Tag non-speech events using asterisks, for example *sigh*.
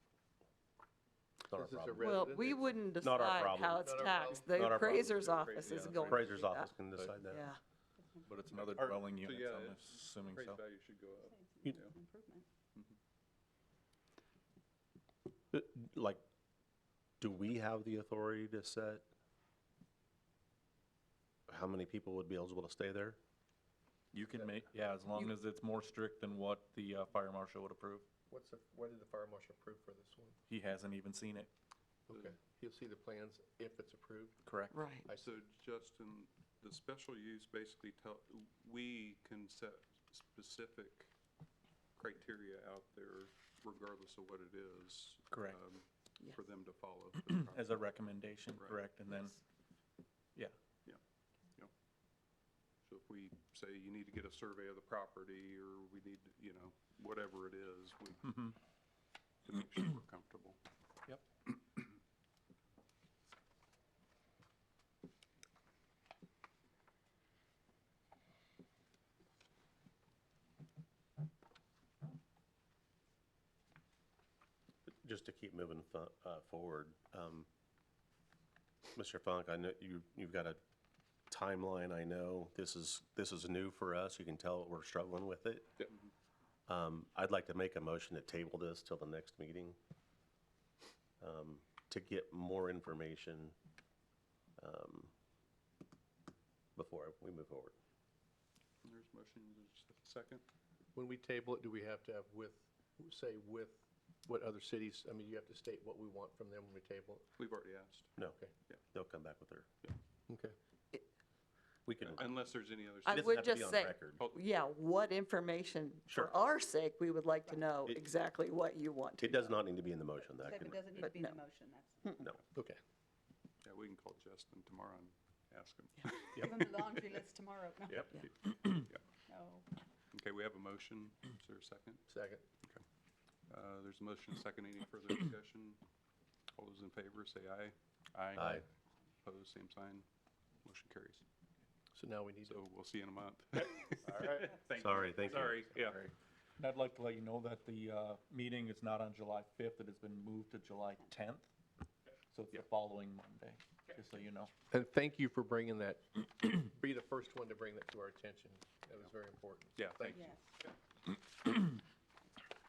It's not our This is a Well, problem. resident, we it's- wouldn't Not our decide how problem. it's Not our taxed. The problem. Not our problem. appraiser's Yeah, office is yeah, going to do Appraiser's office that. can decide that. Yeah. But it's another Our- dwelling so unit, yeah, so I'm it- assuming so. Appraised value should go up. say it's You- an Improvement. Uh, Like, do we have the authority to set how many people would be eligible to stay there? You can make, yeah, as long as it's more strict than what the, uh, fire marshal would approve. What's the, what did the fire marshal approve for this one? He hasn't even seen it, Okay, he'll see the plans if it's approved. correct? Right. I So Justin, the special use basically tell, we can set specific criteria out there regardless of what it is. Correct. um, For Yes. them to *clears throat* follow. for the As a project. recommendation, Right. correct, and then, yeah, Yeah, yeah. So if we say you need to get a survey of the property, or we need, to, you know, whatever it is, we, mm-hmm. to make sure we're comfortable. yep. Just to keep moving fo- uh, forward, um, Mr. Funk, I know you, you've got a timeline, I know this is, this is new for us, you can tell we're struggling with it. Yep. Um, I'd like to make a motion to table this till the next meeting um, to get more information um, before we move forward. There's motion, there's a second. When we table it, do we have to have with, say with what other cities, I mean, you have to state what we want from them when we table We've already asked. No, Okay. Yeah. they'll come back with their, it? Okay. we can, it Unless there's any other. I doesn't would have to be just on say- oh, record. Oh, Yeah, what information, Sure. for our sake, we would like to know It- exactly what you want to It does not need to be in the motion, that Except can, it doesn't need to But be in the no. motion, that's, no. Okay. Yeah, we can call Justin tomorrow and ask him. *laughs* give them the laundry list tomorrow. No, Yep. Yep. No, Okay, we have a motion. Is there a second? Second. Okay. Uh, There's a motion, a second. Any further discussion? All those in favor, say aye. Aye. Opposed, same sign. Motion carries. So now we need to, So we'll see you in a month. *laughs* you. Sorry, thank you. Sorry, yeah. And I'd like to let you know that the uh, meeting is not on July 5th, it has been moved to July 10th. So it's the following Monday, just so you know. and thank you for bringing that, *clears throat* be the first one to bring that to our attention. That was very important. Yeah, thank yes.